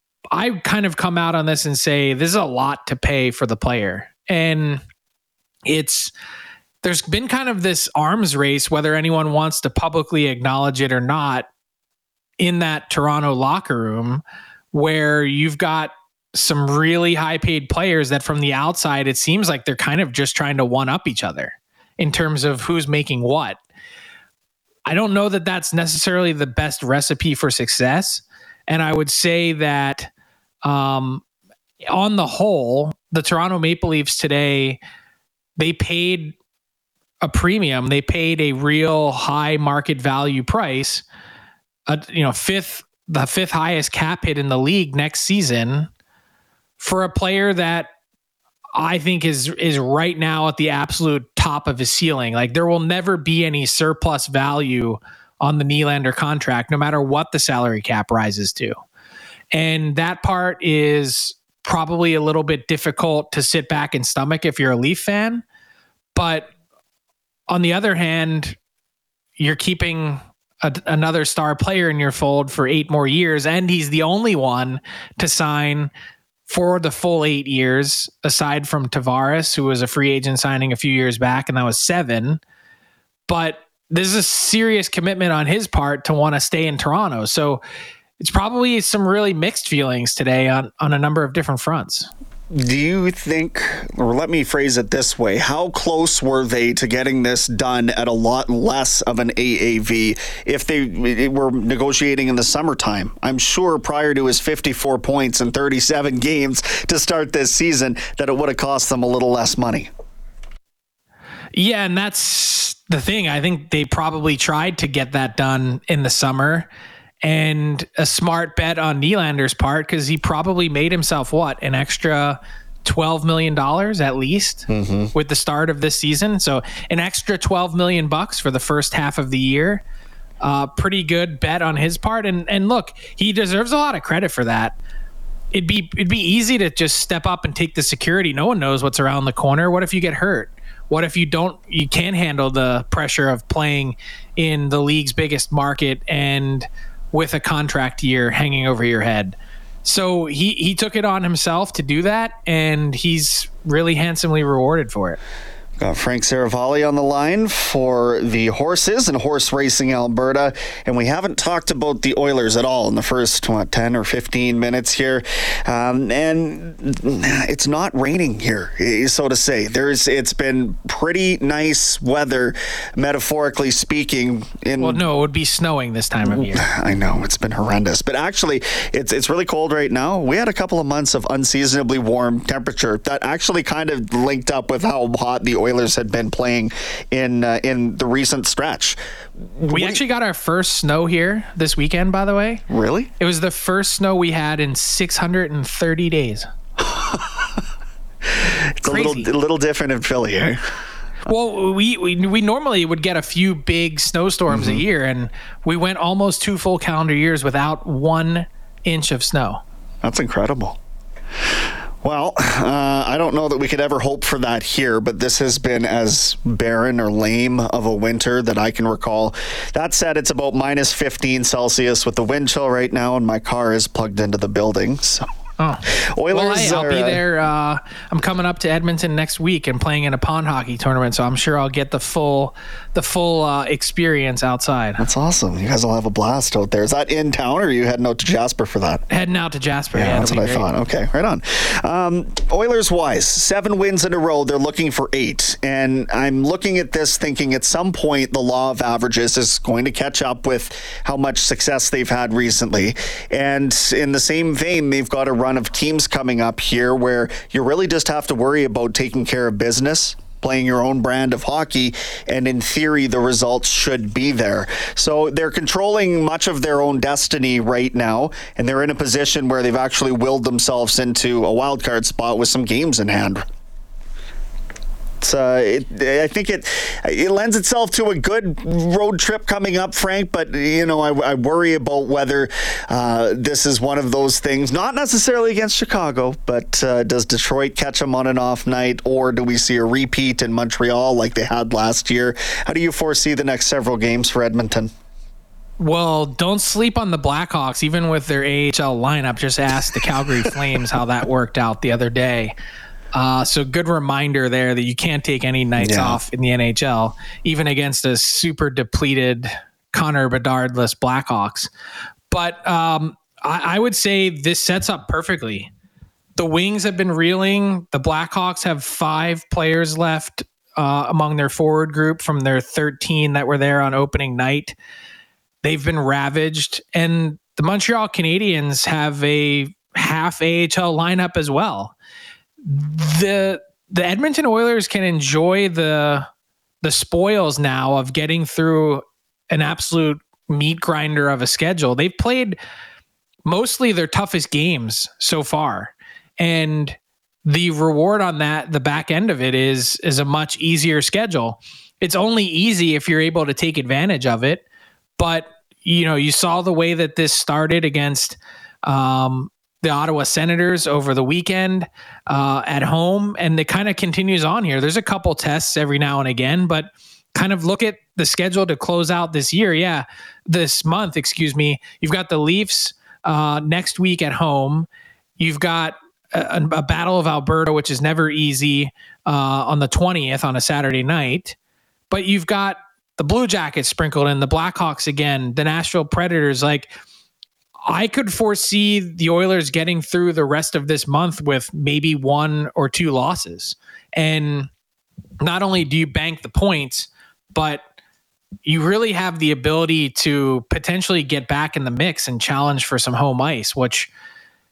I kind of come out on this and say this is a lot to pay for the player. And it's there's been kind of this arms race, whether anyone wants to publicly acknowledge it or not, in that Toronto locker room, where you've got some really high paid players that from the outside, it seems like they're kind of just trying to one up each other in terms of who's making what. I don't know that that's necessarily the best recipe for success. And I would say that um, on the whole, the Toronto Maple Leafs today, they paid a premium. They paid a real high market value price. You know, fifth the fifth highest cap hit in the league next season for a player that I think is is right now at the absolute top of his ceiling. Like there will never be any surplus value on the Nylander contract, no matter what the salary cap rises to. And that part is probably a little bit difficult to sit back and stomach if you're a Leaf fan. But on the other hand, you're keeping a, another star player in your fold for eight more years, and he's the only one to sign for the full eight years, aside from Tavares, who was a free agent signing a few years back, and that was seven. But this is a serious commitment on his part to want to stay in Toronto. So it's probably some really mixed feelings today on, on a number of different fronts do you think, or let me phrase it this way, how close were they to getting this done at a lot less of an AAV if they were negotiating in the summertime? I'm sure prior to his 54 points in 37 games to start this season that it would have cost them a little less money. Yeah, and that's the thing. I think they probably tried to get that done in the summer and a smart bet on Nylander's part because he probably made himself what an extra twelve million dollars at least mm-hmm. with the start of this season. So an extra twelve million bucks for the first half of the year. Uh, pretty good bet on his part, and and look, he deserves a lot of credit for that. It'd be it'd be easy to just step up and take the security. No one knows what's around the corner. What if you get hurt? What if you don't? You can't handle the pressure of playing in the league's biggest market and with a contract year hanging over your head. So he he took it on himself to do that, and he's really handsomely rewarded for it. Got Frank Seravalli on the line for the horses and horse racing Alberta. And we haven't talked about the Oilers at all in the first, what, 10 or 15 minutes here. Um, and it's not raining here, so to say. There's It's been pretty nice weather, metaphorically speaking. In, well, no, it would be snowing this time of year. I know, it's been horrendous. But actually, it's, it's really cold right now. We had a couple of months of unseasonably warm temperature that actually kind of linked up with how hot the Oilers Oilers had been playing in uh, in the recent stretch. We, we actually got our first snow here this weekend, by the way. Really? It was the first snow we had in 630 days. it's Crazy. a little a little different in Philly, eh? Well, we, we we normally would get a few big snowstorms mm-hmm. a year, and we went almost two full calendar years without one inch of snow. That's incredible. Well, uh, I don't know that we could ever hope for that here, but this has been as barren or lame of a winter that I can recall. That said, it's about minus 15 Celsius with the wind chill right now, and my car is plugged into the building. So. Oh, Oilers. Well, hey, I'll are, be uh, there. Uh, I'm coming up to Edmonton next week and playing in a pond hockey tournament, so I'm sure I'll get the full, the full uh, experience outside. That's awesome. You guys will have a blast out there. Is that in town, or are you heading out to Jasper for that? Heading out to Jasper. Yeah, yeah that's what I thought. Okay, right on. Um, Oilers wise, seven wins in a row. They're looking for eight, and I'm looking at this thinking at some point the law of averages is going to catch up with how much success they've had recently, and in the same vein, they've got a run of teams coming up here where you really just have to worry about taking care of business playing your own brand of hockey, and in theory, the results should be there. So they're controlling much of their own destiny right now, and they're in a position where they've actually willed themselves into a wild card spot with some games in hand uh, it, I think it it lends itself to a good road trip coming up, Frank. But you know, I, I worry about whether uh, this is one of those things. Not necessarily against Chicago, but uh, does Detroit catch them on an off night, or do we see a repeat in Montreal like they had last year? How do you foresee the next several games for Edmonton? Well, don't sleep on the Blackhawks, even with their AHL lineup. Just ask the Calgary Flames how that worked out the other day. Uh, so good reminder there that you can't take any nights yeah. off in the NHL, even against a super depleted Connor Bedardless Blackhawks. But um, I, I would say this sets up perfectly. The Wings have been reeling. The Blackhawks have five players left uh, among their forward group from their 13 that were there on opening night. They've been ravaged. And the Montreal Canadiens have a half AHL lineup as well the the Edmonton Oilers can enjoy the the spoils now of getting through an absolute meat grinder of a schedule. They've played mostly their toughest games so far. And the reward on that, the back end of it is is a much easier schedule. It's only easy if you're able to take advantage of it. But you know, you saw the way that this started against um, the Ottawa Senators over the weekend uh, at home, and it kind of continues on here. There's a couple tests every now and again, but kind of look at the schedule to close out this year. Yeah, this month, excuse me. You've got the Leafs uh, next week at home. You've got a, a, Battle of Alberta, which is never easy uh, on the 20th on a Saturday night, but you've got the Blue Jackets sprinkled in, the Blackhawks again, the Nashville Predators, like I could foresee the Oilers getting through the rest of this month with maybe one or two losses. And not only do you bank the points, but you really have the ability to potentially get back in the mix and challenge for some home ice, which,